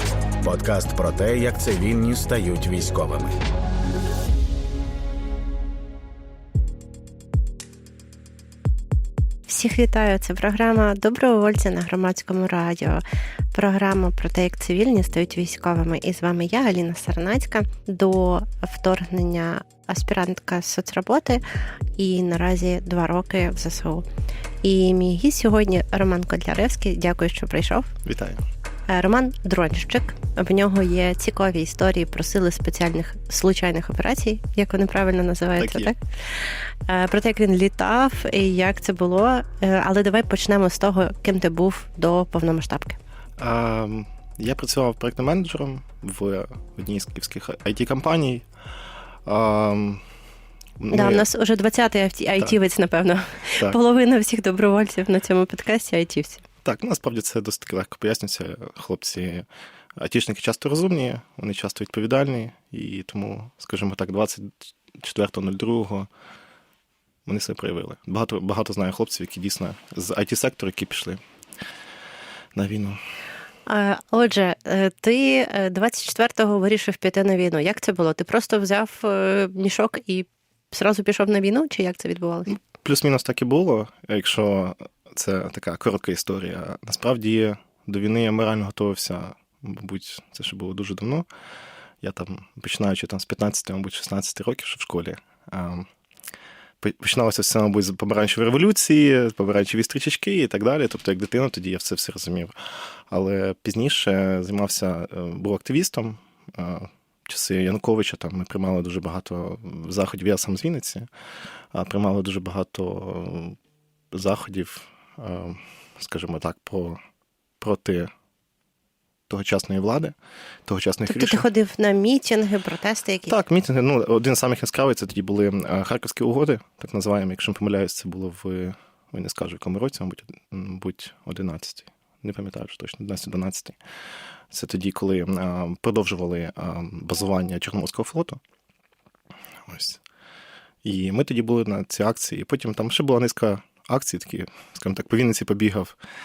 Подкаст про те, як цивільні стають військовими. Всіх вітаю. Це програма Добровольці на громадському радіо. Програма про те, як цивільні стають військовими. І з вами я, Аліна Сарнацька, до вторгнення аспірантка з соцроботи і наразі два роки в ЗСУ. І мій гість сьогодні Роман Котляревський. Дякую, що прийшов. Вітаю. Е, Роман Дронщик. В нього є цікаві історії про сили спеціальних случайних операцій, як вони правильно називаються, Так так? Е, Про те, як він літав і як це було. Е, Але давай почнемо з того, ким ти був до повномасштабки. А, я працював проєктним менеджером в одній з київських it компаній А, ми- Да, у нас уже 20-й айті- айтівець, напевно. так, Половина всіх добровольців на цьому подкасті айтівці. так, ну, насправді це досить легко пояснюється. Хлопці, айтішники часто розумні, вони часто відповідальні, і тому, скажімо так, 24.02 вони себе проявили. Багато, багато знаю хлопців, які дійсно з it сектору які пішли на війну. Е, Отже, е, ти е, 24-го вирішив піти на війну. Як це було? Ти просто взяв е, мішок і зразу пішов на війну, чи як це відбувалося? Плюс-мінус так і було, якщо це така коротка історія. Насправді до війни я морально готувався, мабуть, це ще було дуже давно. Я там, починаючи там з 15, мабуть, 16 років ще в школі. Починалося все, мабуть, з помаранчевої революції, помаранчеві стрічечки і так далі. Тобто, як дитина, тоді я все все розумів. Але пізніше займався, е, був активістом. е, Часи Януковича там ми приймали дуже багато заходів. Я сам з Вінниці приймали дуже багато заходів, е, скажімо так, по, проти тогочасної влади, тогочасних Тобто ти ходив на мітинги, протести якісь? Так, мітинги. Ну, один з самих яскравих це тоді були е, харківські угоди, так називаємо. Якщо не помиляюсь, це було в ой, не скажу, в якому році, мабуть, мабуть, 11. Не пам'ятаю вже точно, 11-12. Це тоді, коли е, продовжували е, базування Чорноморського флоту. Ось. І ми тоді були на цій акції. І потім там ще була низка акцій, такі, скажімо так, по Вінниці побігав